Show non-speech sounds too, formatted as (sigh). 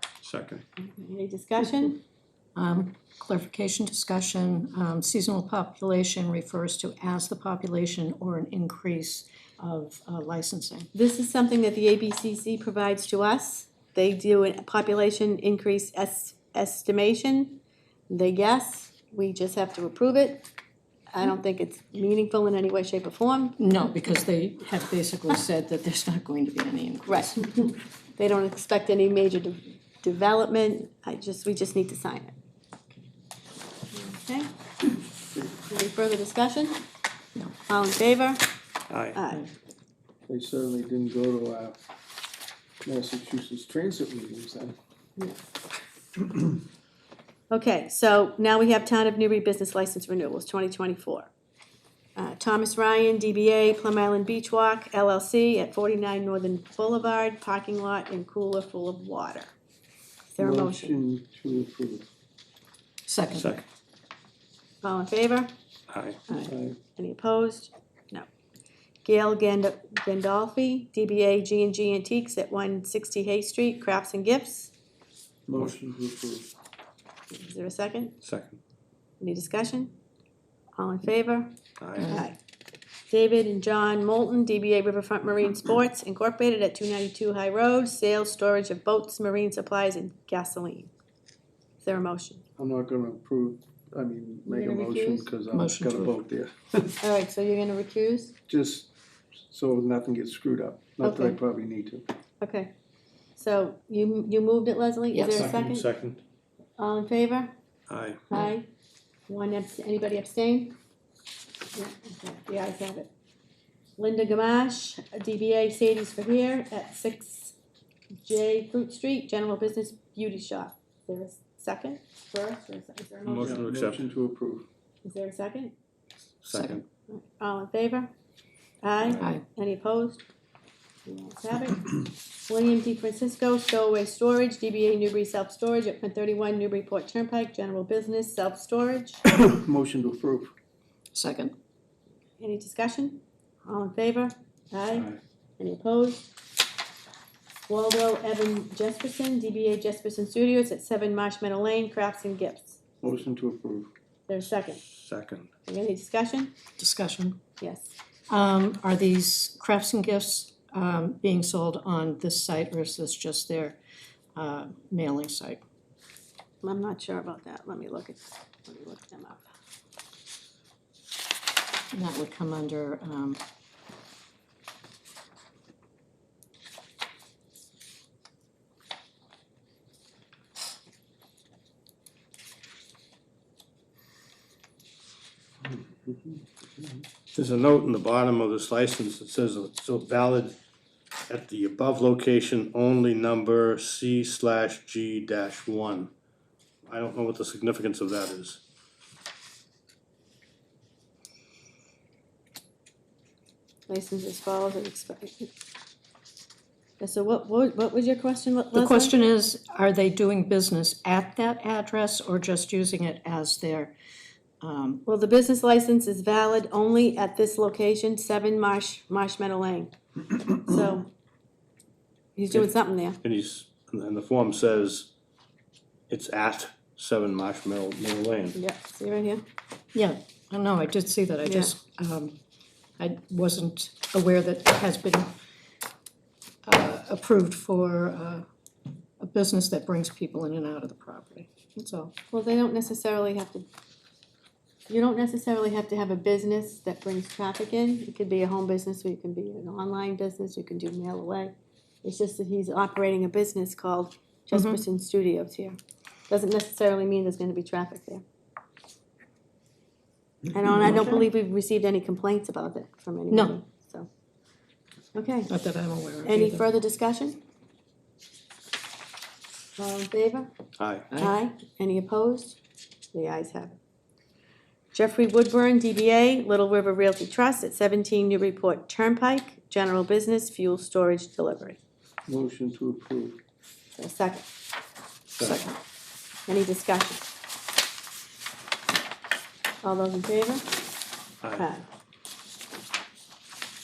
Second, Any discussion? Um, clarification discussion, um, seasonal population refers to as the population or an increase of uh, licensing. This is something that the ABCC provides to us. They do a population increase es- estimation. They guess, we just have to approve it. I don't think it's meaningful in any way, shape, or form. No, because they have basically said that there's not going to be any increase. Right. (laughs) They don't expect any major de- development. I just, we just need to sign it. Okay? Any further discussion? No. All in favor? aye, Aye. They certainly didn't go to our Massachusetts transit meetings then. Okay, so now we have Town of Newbury Business License Renewals, twenty twenty-four. Uh, Thomas Ryan, DBA Plum Island Beach Walk LLC at forty-nine Northern Boulevard, parking lot and cooler full of water. Is there a Motion motion? to approve. Second, second, All in favor? aye, Aye. Any opposed? No. Gail Gand- Gandolfi, DBA G and G Antiques at one sixty Hay Street, Crafts and Gifts. Motion to approve. Is there a second? second, Any discussion? All in favor? aye, Aye. David and John Moulton, DBA Riverfront Marine Sports Incorporated at two ninety-two High Road, sales, storage of boats, marine supplies, and gasoline. Is there a motion? I'm not gonna approve, I mean, You're make a gonna motion, recuse? cause I'm Motion gonna to- vote there. All right, so you're gonna recuse? Just so nothing gets screwed up, not that I Okay. probably need to. Okay. So you, you moved it, Leslie? Is Yes. there a second? second, All in favor? aye, Aye. One, abs- anybody abstain? Yeah, okay, The ayes have it. Linda Gamache, DBA Sadie's for here at six J Fruit Street, General Business Beauty Shop. Is there a second first, or is is there a motion? Motion to accept. Motion to approve. Is there a second? second, All in favor? Aye. aye, Any opposed? The ayes have it. William D. Francisco, Stowaway Storage, DBA Newbury Self Storage at one thirty-one Newburyport Turnpike, General Business Self Storage. Motion to approve. second, Any discussion? All in favor? Aye. Any opposed? Waldo Evan Jesperson, DBA Jesperson Studios at Seven Marsh Meadow Lane, Crafts and Gifts. Motion to approve. There's a second. second, Any discussion? discussion. Yes. Um, are these crafts and gifts, um, being sold on this site or is this just their, uh, mailing site? I'm not sure about that. Let me look at, let me look them up. And that would come under, um, There's a note in the bottom of this license that says it's still valid at the above location only number C slash G dash one. I don't know what the significance of that is. License as follows as expected. And So what, what, what was your question, Le- Leslie? The question is, are they doing business at that address or just using it as their, um, Well, the business license is valid only at this location, Seven Marsh, Marsh Meadow Lane. So he's doing something there. And he's, and the form says it's at seven Marsh Mill, Mill Lane. Yep, see right here? yeah, I know, I did see that, I just, um, I wasn't aware that it has been uh, approved for, uh, a business that brings people in and out of the property, that's all. Well, they don't necessarily have to, you don't necessarily have to have a business that brings traffic in. It could be a home business, or you can be an online business, you can do mail away. It's just that he's operating a business called Jesperson Studios here. Doesn't necessarily mean there's gonna be traffic there. And I don't believe we've received any complaints about it from anybody, so. Okay, Not that I'm aware of either. any further discussion? All in favor? Aye, Aye. Any opposed? The ayes have it. Jeffrey Woodburn, DBA Little River Realty Trust at 17 Newburyport Turnpike, general business, fuel storage delivery. Motion to approve. So a Second. second, Any discussion? All those in favor? aye,